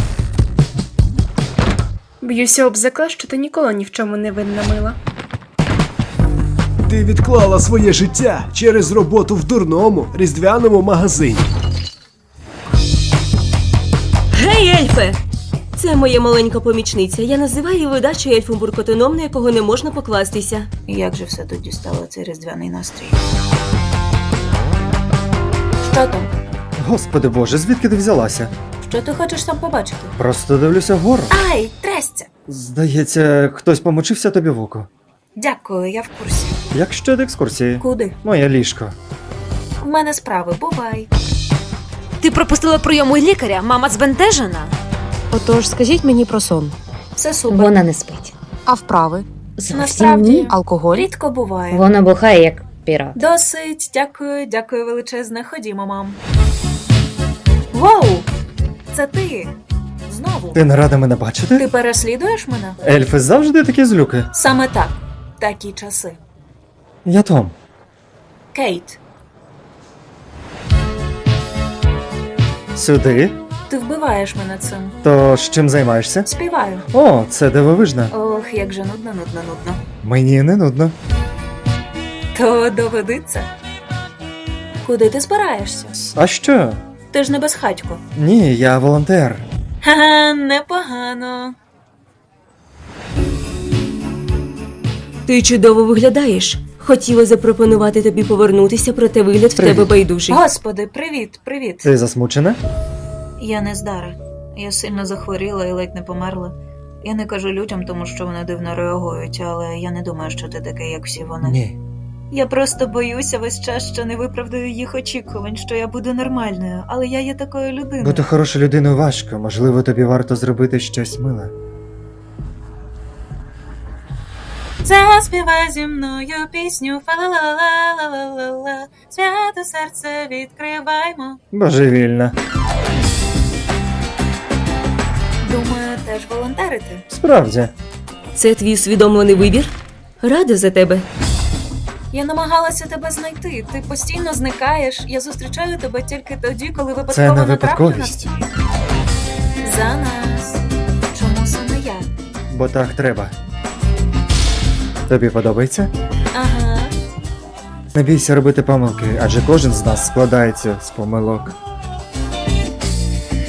Б'юся об заклад, що ти ніколи ні в чому не винна мила. Ти відклала своє життя через роботу в дурному різдвяному магазині. Гей, ельфе! Це моя маленька помічниця. Я називаю видачу ельфом буркотином, на якого не можна покластися. Як же все тут дістало цей різдвяний настрій? Що там? Господи боже, звідки ти взялася? Що ти хочеш там побачити? Просто дивлюся вгору. Ай, трясця! Здається, хтось помочився тобі в око. Дякую, я в курсі. Як щодо екскурсії? Куди? Моє ліжко. В мене справи, бувай. Ти пропустила прийому лікаря, мама збентежена. Отож, скажіть мені про сон. Все супер. Вона не спить. А вправи? Зовсім Насправді- ні. Алкоголь? Рідко буває. Вона бухає як пірат. Досить, дякую, дякую величезне. Ходімо, мам. Воу! Це ти. Знову. Ти не рада мене бачити? Ти переслідуєш мене? Ельфи завжди такі злюки. Саме так. Такі часи. Я Том. Кейт, Сюди. ти вбиваєш мене цим. То з чим займаєшся? Співаю. О, це дивовижно. Ох, як же нудно, нудно, нудно. Мені не нудно. То доведеться. Куди ти збираєшся? А що? Ти ж не безхатько. Ні, я волонтер. Ха-ха, непогано. Ти чудово виглядаєш. Хотіла запропонувати тобі повернутися, проте вигляд в тебе байдужий. Господи, привіт, привіт. Ти засмучена? Я не здара. Я сильно захворіла і ледь не померла. Я не кажу людям, тому що вони дивно реагують, але я не думаю, що ти такий, як всі вони. Ні. Я просто боюся весь час, що не виправдаю їх очікувань, що я буду нормальною, але я є такою людиною. Бути хорошою людиною важко. Можливо, тобі варто зробити щось миле. Заспівай зі мною пісню фа-ла-ла-ла-ла-ла-ла. Свято серце відкриваймо. Божевільна. Думаю, теж волонтерити. Справді. Це твій усвідомлений вибір? Рада за тебе. Я намагалася тебе знайти. Ти постійно зникаєш. Я зустрічаю тебе тільки тоді, коли випадково Це не натраплю випадковість. на- За нас. Чому саме я? Бо так треба. Тобі подобається? Ага. Не бійся робити помилки, адже кожен з нас складається з помилок.